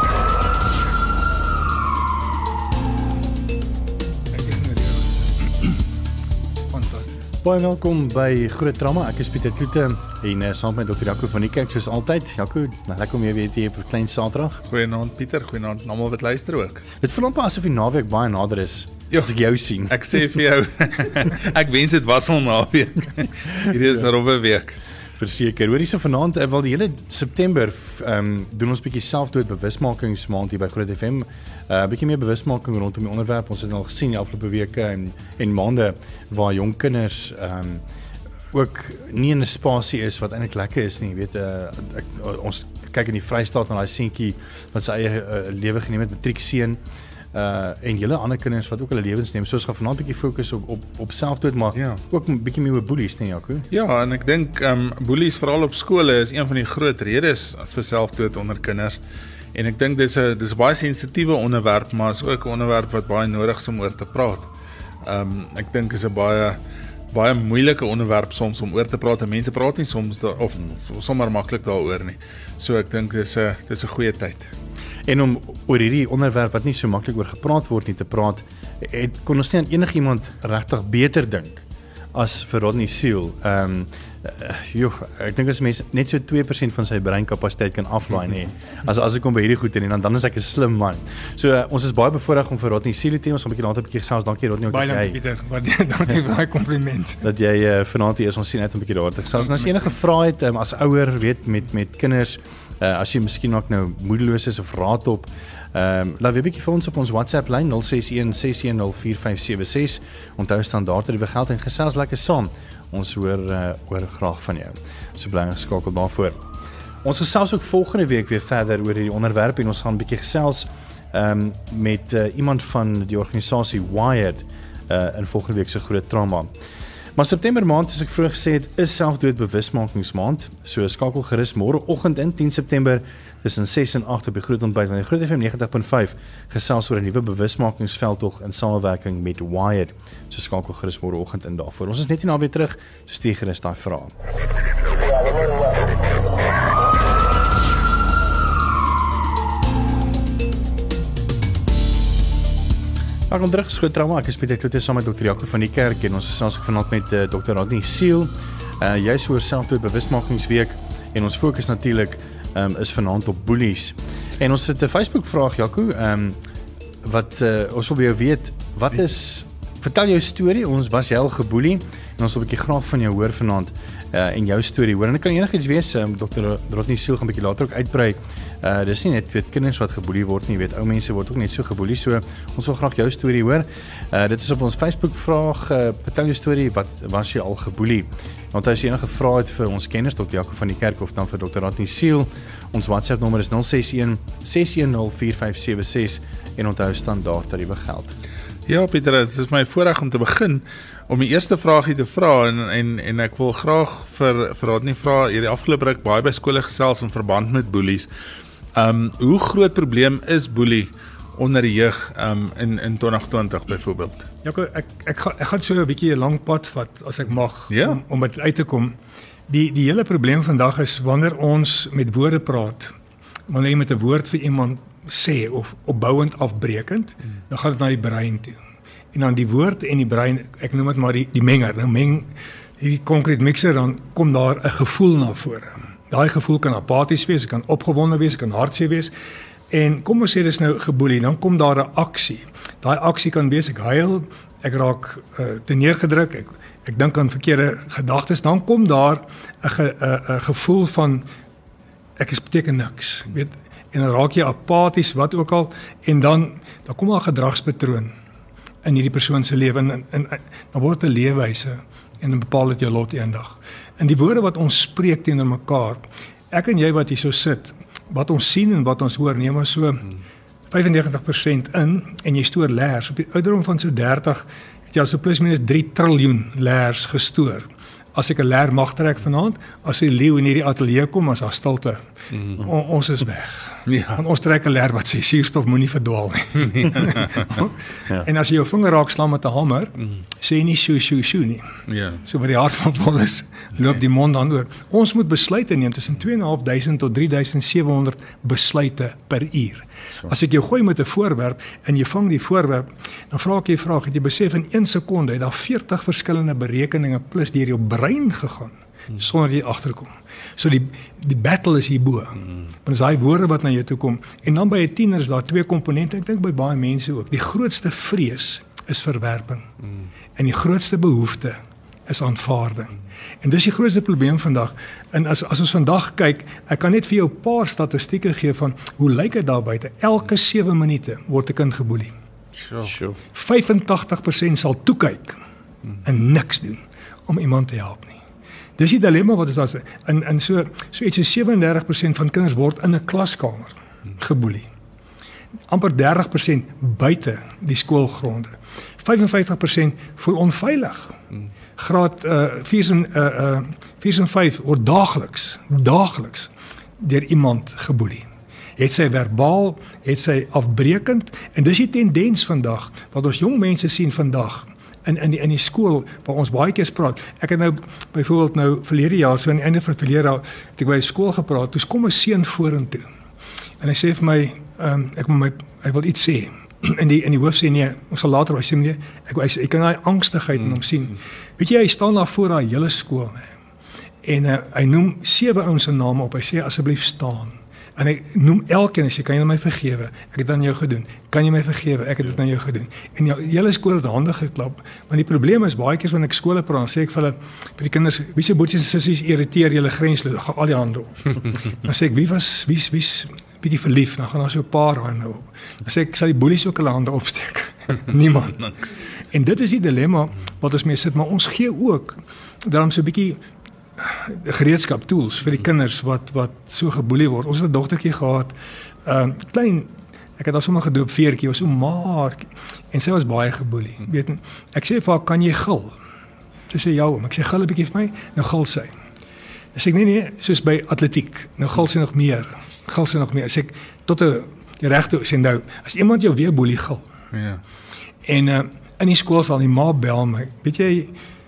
Baie welkom by Groot Drama. Ek is Pieter Kloete en uh, saam met Dr. Jaco van die kerk soos altyd. Jaco, nou lekker om jou weer te hê op klein Saterdag. Goeienaand Pieter, goeienaand almal wat luister ook. Dit voel amper asof die naweek baie nader is. Ja. As ek jou sien. Ek sê vir jou, ek wens dit was al naweek. Hierdie is 'n rowwe week. Verseker. Hoorie so vanaand, uh, wel die hele September ehm um, doen ons bietjie selfdood bewusmakingsmaand hier by Groot FM. 'n uh, bietjie meer bewusmaking rondom die onderwerp. Ons het al gesien die afgelope weke en en maande waar jong kinders ehm um, ook nie in 'n spasie is wat eintlik lekker is nie, jy weet uh, ek, ons kyk in die Vrystaat na daai seentjie wat sy eie uh, lewe geneem het, matriekseun uh en julle ander kinders wat ook hulle lewens neem. So ons gaan vanaand 'n bietjie fokus op op op selfdood maar Ja. ook 'n bietjie meer oor boelies, nee Jaco. Ja, en ek dink ehm um, boelies veral op skole is een van die groot redes vir selfdood onder kinders. En ek dink dis 'n dis baie sensitiewe onderwerp, maar is ook 'n onderwerp wat baie nodig is om oor te praat. Ehm um, ek dink is 'n baie baie moeilike onderwerp soms om oor te praat en mense praat nie soms da, of, of sommer maklik daaroor nie. So ek dink dis 'n dis 'n goeie tyd. En om oor hierdie onderwerp wat nie so maklik oor gepraat word nie te praat, het kon ons nie aan enigiemand regtig beter dink as vir Rodney Seal. Ehm um, uh, joh, ek dink as mens net so 2% van sy breinkapasiteit kan aflaai nê. As as ek kom by hierdie goed en dan dan is ek 'n slim man. So uh, ons is baie bevoorreg om vir Rodney Seal te hê. Ons gaan 'n bietjie later 'n bietjie gesels. Dankie Rodney ook Baie dankie Pieter. Baie dankie vir daai kompliment. dat jy uh, vanaand hier is. Ons sien uit om 'n bietjie daar te gesels. En as enige vrae het um, as ouer, weet met met kinders, uh, as jy miskien ook nou moedeloos is of raad op Ehm um, laat weer 'n bietjie vir ons op ons WhatsApp lyn 0616104576. Onthou standaard dat jy geld en gesels lekker saam. Ons hoor uh, hoor graag van jou. So bly geskakel daarvoor. Ons gesels ook volgende week weer verder oor hierdie onderwerp en ons gaan 'n bietjie gesels ehm um, met uh, iemand van die organisasie Wired uh in volgende week se groot trauma. Maar September maand, soos ek vroeër gesê het, is selfdood bewusmakingsmaand. So skakel gerus môreoggend in 10 September tussen 6 en 8 op die Groot Ontbyt van die Groot FM 90.5 gesels oor 'n nuwe bewusmakingsveldtog in samewerking met Wired. So skakel gerus môreoggend in daarvoor. Ons is net nie naby terug, so stuur gerus daai vrae. Welkom terug geskou trauma. Ek is Pieter Kloete saam met Dr. Jaco van die kerk en ons is ons vanaand met uh, Dr. Rodney Seal. Uh jy's oor selfdood bewusmakingsweek en ons fokus natuurlik um, is vanaand op boelies. En ons het 'n Facebook vraag Jaco, ehm um, wat uh, ons wil by jou weet, wat is vertel jou storie. Ons was jy al geboelie en ons wil 'n bietjie graag van jou hoor vanaand uh en jou storie hoor. En dit kan enigiets wees, um, Dr. Rodney Seal gaan 'n bietjie later ook uitbrei. Uh dis nie net weet kinders wat geboelie word nie, weet ou mense word ook net so geboelie. So ons wil graag jou storie hoor. Uh dit is op ons Facebook vraag, uh, vertel jou storie, wat was jy al geboelie? Want as jy enige vrae het vir ons kenners Dr. Jaco van die kerk of dan vir Dr. Rodney Seal, ons WhatsApp nommer is 061 6104576 en onthou standaard tariewe geld. Ja Pieter, dit is my voorreg om te begin om die eerste vraagie te vra en en en ek wil graag vir vir Rodney vra hierdie afgelope ruk baie by skole gesels in verband met boelies. Um hoe groot probleem is boelie onder die jeug um in in 2020 byvoorbeeld? Jaco, ek ek gaan ek gaan so 'n bietjie 'n lang pad vat as ek mag Ja. om om dit uit te kom. Die die hele probleem vandag is wanneer ons met woorde praat. Wanneer jy met 'n woord vir iemand sê of opbouend afbreekend, dan gaan dit na die brein toe. En dan die woord en die brein, ek noem dit maar die die menger. Nou meng hierdie konkrete mixer dan kom daar 'n gevoel na vore. Daai gevoel kan apaties wees, kan opgewonde wees, kan hartseer wees. En kom ons sê dis nou geboelie, dan kom daar 'n aksie. Daai aksie kan wees ek huil, ek raak uh, te neergedruk, ek ek dink aan verkeerde gedagtes, dan kom daar 'n ge, 'n 'n gevoel van ek is beteken niks. Jy weet, en dan raak jy apaties wat ook al en dan dan kom daar 'n gedragspatroon in hierdie persoon se lewe en, en, en dan word 'n leefwyse en dan bepaal dit jou lot eendag. In die woorde wat ons spreek teenoor mekaar, ek en jy wat hier so sit, wat ons sien en wat ons hoor, neem maar so 95% in en jy stoor leers op die ouderdom van so 30 het jy al so plus minus 3 triljoen leers gestoor as ek 'n leer mag trek vanaand, as die leeu in hierdie ateljee kom as daar stilte. Mm. O, ons is weg. Ja. Want ons trek 'n leer wat sê suurstof moenie verdwaal nie. ja. En as jy jou vinger raak slaan met 'n hamer, mm. sê jy nie sjo sjo sjo nie. Ja. So by die hart van Paulus loop die mond dan oor. Ons moet besluite neem tussen 2.500 tot 3700 besluite per uur. As ek jou gooi met 'n voorwerp en jy vang die voorwerp, dan vra ek jy vraag, het jy besef in 1 sekonde het daar 40 verskillende berekeninge plus deur jou brein gegaan sonder jy agterkom. So die die battle is hierbo. Want as daai woorde wat na jou toe kom en dan by 'n tiener is daar twee komponente. Ek dink by baie mense ook. Die grootste vrees is verwerping. Mm. En die grootste behoefte is aanvaarding. En dis die grootste probleem vandag. En as as ons vandag kyk, ek kan net vir jou 'n paar statistieke gee van hoe lyk dit daar buite. Elke 7 minute word 'n kind geboelie. Sure. Sjoe. 85% sal toe kyk en niks doen om iemand te help nie. Dis die dilemma wat ons daar in in so so iets so 37% van kinders word in 'n klaskamer geboelie. amper 30% buite die skoolgronde. 55% voel onveilig. Graad uh 4 en uh uh 4 en 5 word daagliks daagliks deur iemand geboelie. Het sy verbaal, het sy afbreekend en dis die tendens vandag wat ons jong mense sien vandag in in die in die skool waar ons baie keer praat. Ek het nou byvoorbeeld nou verlede jaar so aan die einde van verlede jaar het ek by skool gepraat. Toe kom 'n seun vorentoe. En hy sê vir my, ehm um, ek moet my hy wil iets sê. En die in die hoof sê nee, ons sal later wys sê nee. Ek hy, ek kan daai angstigheid in hom sien. Weet jy hy staan daar voor daai hele skool nê. En uh, hy noem sewe ouens se name op. Hy sê asseblief staan. En hy noem elkeen en sê kan jy my vergewe? Ek het aan jou gedoen. Kan jy my vergewe? Ek het dit aan jou gedoen. En jou hele skool het hande geklap. Want die probleem is baie keer wanneer ek skole praat, sê ek vir hulle vir die kinders, wie se boetjies en sissies irriteer julle grensloos? Gaan al die hande op. Dan sê ek wie was wie wie's bietjie verlief, dan gaan daar so 'n paar hande op. Dan sê ek sal die boelies ook hulle hande opsteek. Niemand. En dit is die dilemma wat ons mee sit, maar ons gee ook daarom so 'n bietjie gereedskap tools vir die kinders wat wat so geboelie word. Ons het 'n dogtertjie gehad, 'n uh, klein ek het haar sommer gedoop veertjie, was so maar en sy was baie geboelie. Weet ek sê vir haar kan jy gil? Sy sê ja, ek sê gil 'n bietjie vir my, nou gil sy. Sy sê nee nee, soos by atletiek, nou gil sy nog meer. Gil sy nog meer. Sê ek tot 'n regte sê nou, as iemand jou weer boelie gil. Ja. En uh, in die skool sal die ma bel my. Weet jy